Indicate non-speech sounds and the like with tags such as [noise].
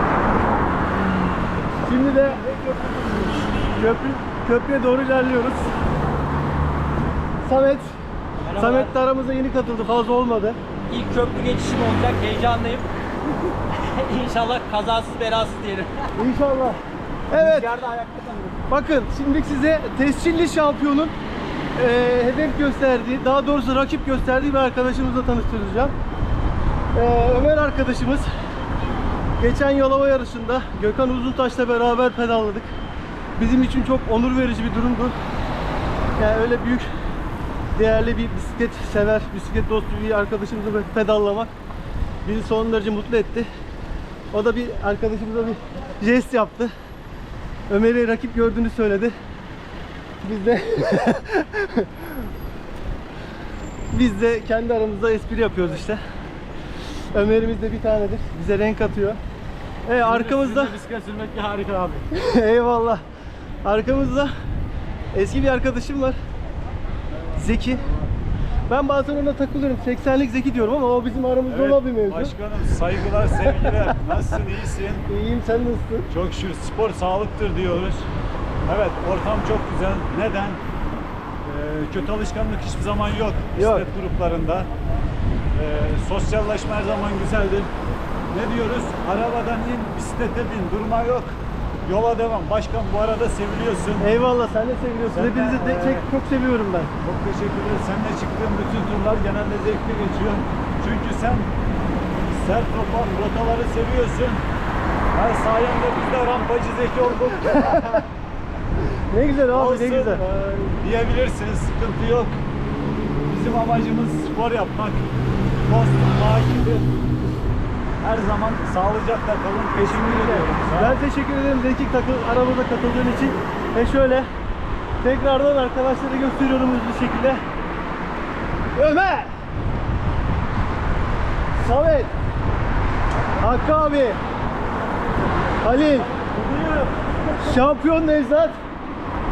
Şimdi de köprü, köprüye doğru ilerliyoruz. Samet. Merhabalar. Samet de aramıza yeni katıldı. Fazla olmadı. İlk köprü geçişim olacak. Heyecanlıyım. [laughs] İnşallah kazasız belasız diyelim. İnşallah. Evet. Yerde ayakta kalırım. Bakın şimdi size tescilli şampiyonun eee, hedef gösterdiği, daha doğrusu rakip gösterdiği bir arkadaşımızla tanıştıracağım. Eee, Ömer arkadaşımız geçen Yalova yarışında Gökhan Uzuntaş'la beraber pedalladık. Bizim için çok onur verici bir durumdu. Yani öyle büyük değerli bir bisiklet sever, bisiklet dostu bir arkadaşımızla böyle pedallamak bizi son derece mutlu etti. O da bir arkadaşımıza bir jest yaptı. Ömer'i rakip gördüğünü söyledi. Biz de [laughs] biz de kendi aramızda espri yapıyoruz işte. Ömer'imiz de bir tanedir. Bize renk atıyor. Evet arkamızda Bisiklet sürmek bir harika abi. [laughs] eyvallah. Arkamızda eski bir arkadaşım var. Zeki. Ben bazen ona takılıyorum. 80'lik Zeki diyorum ama o bizim aramızda olan bir mevzu. Başkanım saygılar, sevgiler. Nasılsın, iyisin? İyiyim sen nasılsın? Çok şükür spor sağlıktır diyoruz. Evet, ortam çok güzel. Neden? Ee, kötü alışkanlık hiçbir zaman yok bisiklet gruplarında. Ee, sosyalleşme her zaman güzeldir. Ne diyoruz? Arabadan in, bisiklete bin, durma yok. Yola devam. Başkan bu arada seviliyorsun. Eyvallah sen de seviyorsun. Sen de, Hepinizi de, eee, çok, çok seviyorum ben. Çok teşekkür ederiz. Seninle çıktığım bütün turlar genelde zevkli geçiyor. Çünkü sen sert toprak rotaları seviyorsun. Her sayende biz de rampacı zeki olduk. [laughs] Ne güzel abi ne Olsun, güzel. eee, diyebilirsiniz. Sıkıntı yok. Bizim amacımız spor yapmak. Dostum, takibi. Her zaman sağlıcakla kalın. Ediyorum. Ben teşekkür ederim Zeki takı, aramıza katıldığın için. Ve şöyle tekrardan arkadaşlara gösteriyorum hızlı şekilde. Ömer! Samet! Hakkı abi! Halil! Şampiyon Nevzat!